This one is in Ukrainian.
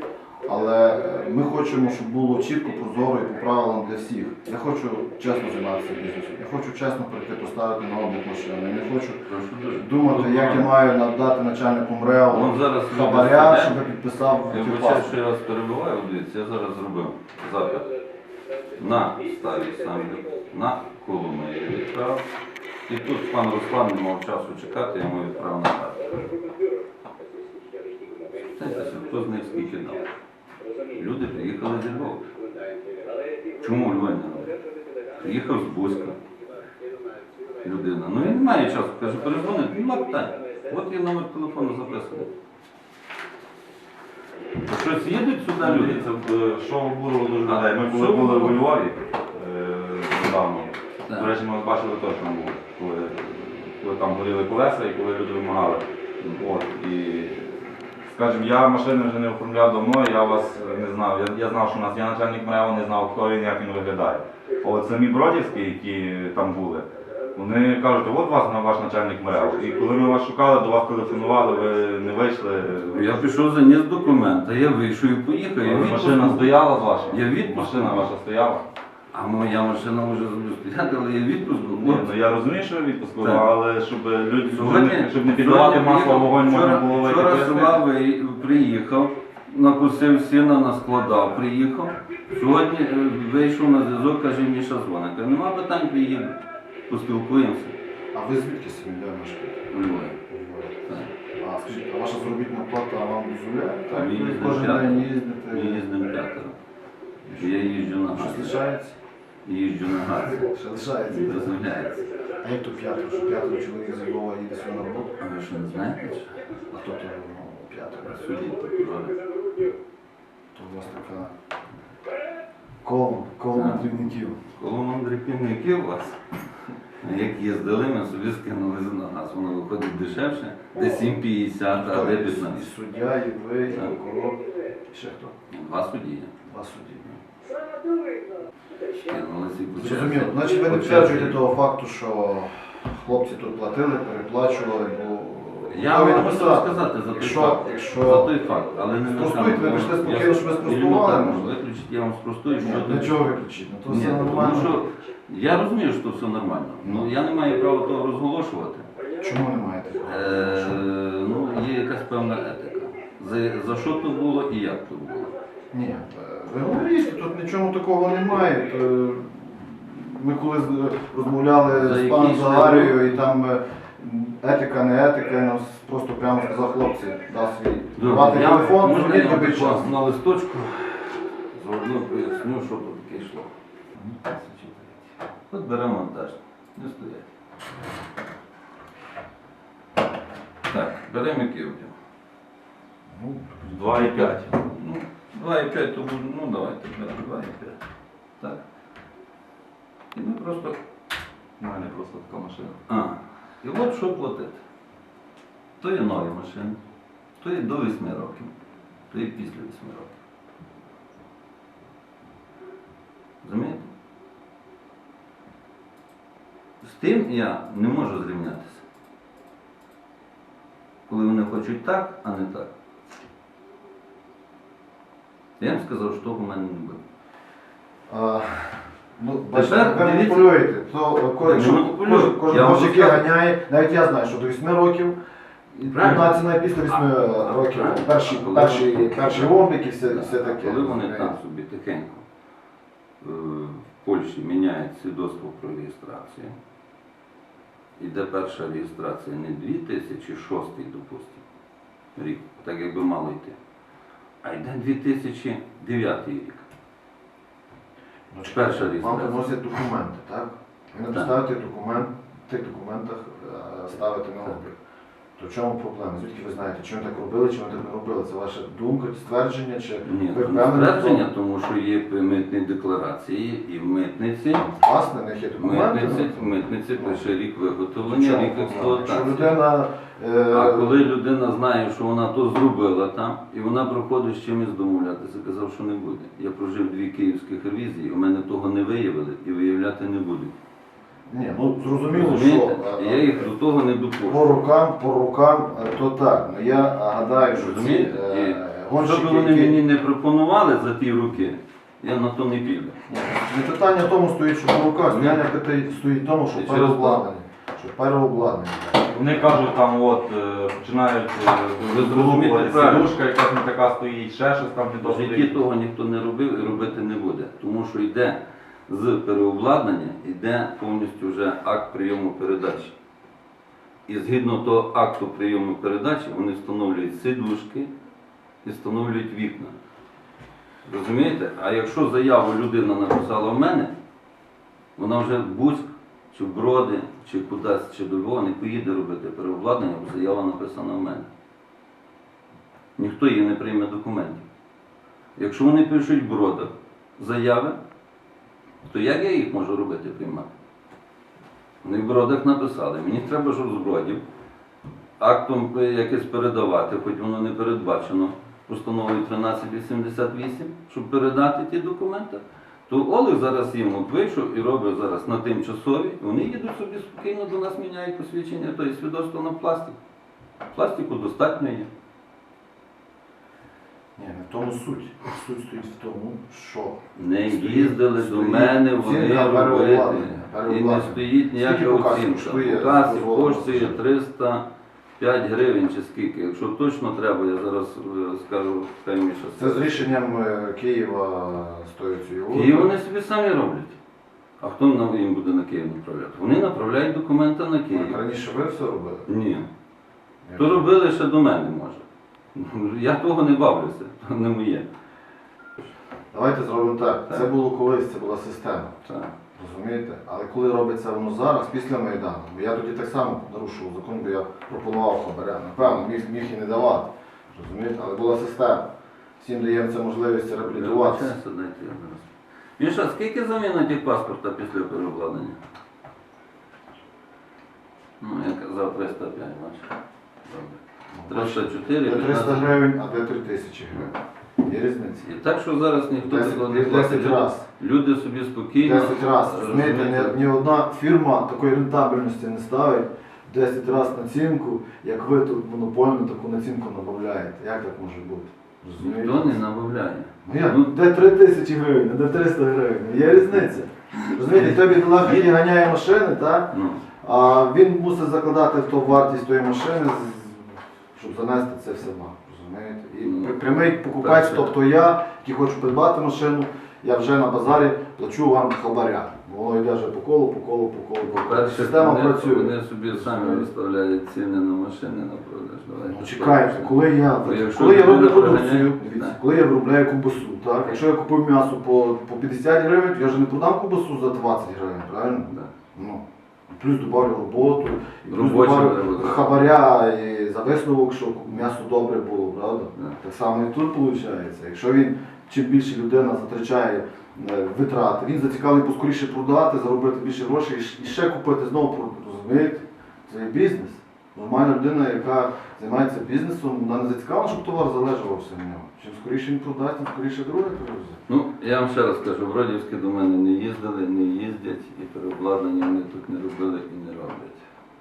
Але е, ми хочемо, щоб було чітко, прозоро і по правилам для всіх. Я хочу чесно займатися бізнесом. Я хочу чесно прийти поставити на облік машини. Я не хочу думати, як я маю надати начальнику МРЕО хабаря, щоб сидять. підписав Я вибачаю, що я вас перебиваю, дивіться, я зараз зробив запит на старий самбір, на Коломиї відправ. І тут пан Руслан не мав часу чекати, я йому відправив на карту. Хто з них скільки дав. Люди приїхали зі Львова. Чому Львові не робить? Приїхав з Бузька. Людина. Ну він не має часу, каже, перезвонить, нема питань. От є номер телефону записаний. Щось їдуть сюди люди? Це е, шоу було дуже людей. Ми були, шоу були у Львові е, недавно. Так. До речі, ми бачили теж там було, коли, коли там горіли колеса і коли люди вимагали. От, і, скажімо, я машини вже не оформляв давно, я вас не знав. Я, я знав, що у нас є начальник МРЕО, не знав, хто він, як він виглядає. От самі бродівські, які там були, вони кажуть, от вас на ваш начальник МРЕО. І коли ми вас шукали, до вас телефонували, ви не вийшли. Я пішов заніс документи, я вийшов і поїхав. Я Машина стояла з ваша? Я відпустив. Машина ваша стояла? А моя машина вже стояти, але я відпуск. Ні, ну я розумію, що відпуск, Так. але щоб люди Сьогодні, щоб не підливати масло вогонь можна вчора, було Вчора вийти. Славий приїхав, накусив сіна, наскладав, приїхав. Сьогодні е, вийшов на зв'язок, каже, Міша дзвонить. Каже, нема питань, приїду. Поспілкуємося. А ви звідки де мешкаєте? Так. А скажіть, а ваша заробітна плата вам дозволяє? Так, Ми їздимо кожен п'ятеро. день Ми їздите. їздимо п'ятеро. Я їжджу на Щось газ. лишається? Їжджу на газ. Ще лишається. Дозволяється. А А як то п'ятий? Що п'ятий чоловік з Львова їде сюди на роботу? А ви що не знаєте? А хто то ну, п'ятий? Судді, прокурори. То у вас така коло, коло Так. мандрівників. Коло мандрівники у вас. Як їздили, ми собі скинули на газ, воно виходить дешевше, де 7,50, а де І суддя, і ви, і прокурор, і ще хто? Два судді. Два судді. Кинулися і почали. Зрозуміло. Значить, ви не підтверджуєте того факту, що хлопці тут платили, переплачували, бо Я вам можу сказати за той Якщо- факт. якщо- За той факт, але не Спростуйте, ви прийшли Я- спокійно, щоб ви спростували, може? Виключіть, я вам спростую, що Для чого виключити? Ну, то Ні, все тому нормально. що я розумію, що все нормально. Ну я не маю права того розголошувати. Чому не маєте? Е, ну, є якась певна етика. За, за що то було і як то було. Ні, е, ви говорите, тут нічого такого немає. То Ми коли з- розмовляли За з паном якісь Загарією, і там е, етика, не етика, просто прямо сказав хлопці, дав свій я, телефон, можна я вам час. на листочку заодно поясню, що тут таке йшло. От беремо монтаж. Не стоять. Так, беремо який об'єм. Ну, 2,5. Ну, 2,5 то буде, ну давайте, беремо 2,5. Так. І ми просто. У мене просто така машина. А, і от що платити. То є нові машини, то є до 8 років, то є після 8 років. Розумієте? З тим я не можу зрівнятися. Коли вони хочуть так, а не так. Я їм сказав, що того в мене не буде. Ну, Тепер ви дивіться. То кожен, не що- маніпулюю. кожен, кожен вам хлопчик, розказую. ганяє, навіть я знаю, що до 8 років, Правильно. 15 навіть після 8 А, років, правильно. перший, А коли перший, вони- перший облік і все, все а таке. Коли вони там собі тихенько е, в Польщі міняють свідоцтво про реєстрацію, іде перша реєстрація не 2006, допустимо, рік, так як би мало йти, а йде 2009 рік. Значи, е Малко малка носят е документа, так? Не доставяте документ, те документах ставяте на обрък. То в чому проблема? Звідки ви знаєте, чи ви так робили, чи ви так не робили? Це ваша думка, ствердження, чи Ні, ви впевнені ствердження, тому? тому що є митні декларації і в митниці. Власне, в них є документи. Митниці, ну, митниці пише рік виготовлення, рік експлуатації. Людина... е, А коли людина знає, що вона то зробила там, і вона проходить з чимось домовлятися, казав, що не буде. Я прожив дві київських ревізії, у мене того не виявили і виявляти не будуть. Ні, ну зрозуміло, Розумієте? що І е, я їх до того не по допущу. рукам, по рукам, е, то так. Ну я гадаю, що ці Розумієте? е, І гонщики, Що б вони які- мені не пропонували за ті роки, я на то не піду. Ні, Не питання в тому стоїть, що по руках, питання стоїть в тому, що І через переобладнання. Що переобладнання. Вони кажуть, там от е, починають Ви зрозумієте вилупувати правильно. сідушка, якась не така стоїть, ще щось там не В то житті того ніхто не робив і робити не буде, тому що йде з переобладнання, йде повністю вже акт прийому передачі. І згідно того акту прийому передачі вони встановлюють сидушки і встановлюють вікна. Розумієте? А якщо заяву людина написала в мене, вона вже в Буцьк, чи в Броди, чи кудись, чи до Львова не поїде робити переобладнання, бо заява написана в мене. Ніхто її не прийме документів. Якщо вони пишуть в бродах заяви, то як я їх можу робити приймати? Вони в бродах написали, мені треба, щоб з бродів актом е, якесь передавати, хоч воно не передбачено постановою 1388, щоб передати ті документи, то Олег зараз їм вийшов і робить зараз на тимчасові, вони їдуть собі спокійно до нас міняють посвідчення, то є свідоцтво на пластик. Пластику достатньо є. Ні, не в тому суть. Суть стоїть в тому, що Не Стоїть- їздили до стоїть мене вони оцінка робити. переобладнання, І не переобладнання. стоїть ніяка Скільки оцінка. коштує дозволено коштує машина? 305 гривень чи скільки. Якщо точно треба, я зараз е, скажу, хай Міша. це з рішенням е, Києва стоїть цієї Київ вони собі самі роблять. А хто нам- їм буде на Київ направляти? Вони направляють документи на Київ. Раніше ви все робили? Ні. То робили ще до мене, може. Я того не бавлюся, то не моє. Давайте зробимо так. Так. Це було колись, це була система. Так. Розумієте? Але коли робиться воно зараз, після Майдану, бо я тоді так само нарушував закон, бо я пропонував хабаря. Напевно, міг, міг і не давати. Розумієте? Але була система. Всім дається можливість реабілітуватися. Вибачаюся, дайте я зараз. Міша, скільки заміна тих паспорта після переобладнання? Ну, я казав 305, бачиш. Добре. 304, Де 300 15. гривень, а де 3 тисячі гривень. Є різниця. І так що зараз ніхто 10, такого не платить. 10 разів. Люди собі спокійно. 10 разів. Розумієте, розумієте? ні, ні одна фірма такої рентабельності не ставить 10 разів націнку, як ви тут монопольно таку націнку набавляєте. Як так може бути? Розумієте? Ніхто не набавляє. Ну як? Ну, Де 3 тисячі гривень, а де 300 гривень? Є різниця. Розумієте, той бідолах, який ганяє машини, так? Ну, а він мусить закладати в ту вартість тої машини, з- щоб занести це все вам. Розумієте? І Ну, прямий покупець, тобто я, який хочу придбати машину, я вже на базарі плачу вам хабаря. Воно йде вже по колу, по колу, по колу. по колу. по-перше, Система вони, працює. вони собі самі виставляють ціни на машини на продаж. Давайте Ну, чекайте, коли я, Бо якщо коли я роблю продукцію, проганяє, дивіться, коли я виробляю ковбасу, так? якщо я купив м'ясо по, по 50 гривень, я ж не продам ковбасу за 20 гривень, правильно? Да. Ну, плюс добавлю роботу, і плюс добавлю хабаря і за висновок, щоб м'ясо добре було, правда? Да. Так само і тут виходить. Якщо він чим більше людина затрачає е, витрати, він зацікавлений поскоріше продати, заробити більше грошей і ще купити знову продукт. Розумієте? Це є бізнес. Нормальна людина, яка займається бізнесом, вона не зацікавлена, щоб товар залежувався в нього. Чим скоріше він продасть, тим скоріше друге привезе. Ну, я вам ще раз кажу, Бродівські до мене не їздили, не їздять, і переобладнання вони тут не робили і не роблять.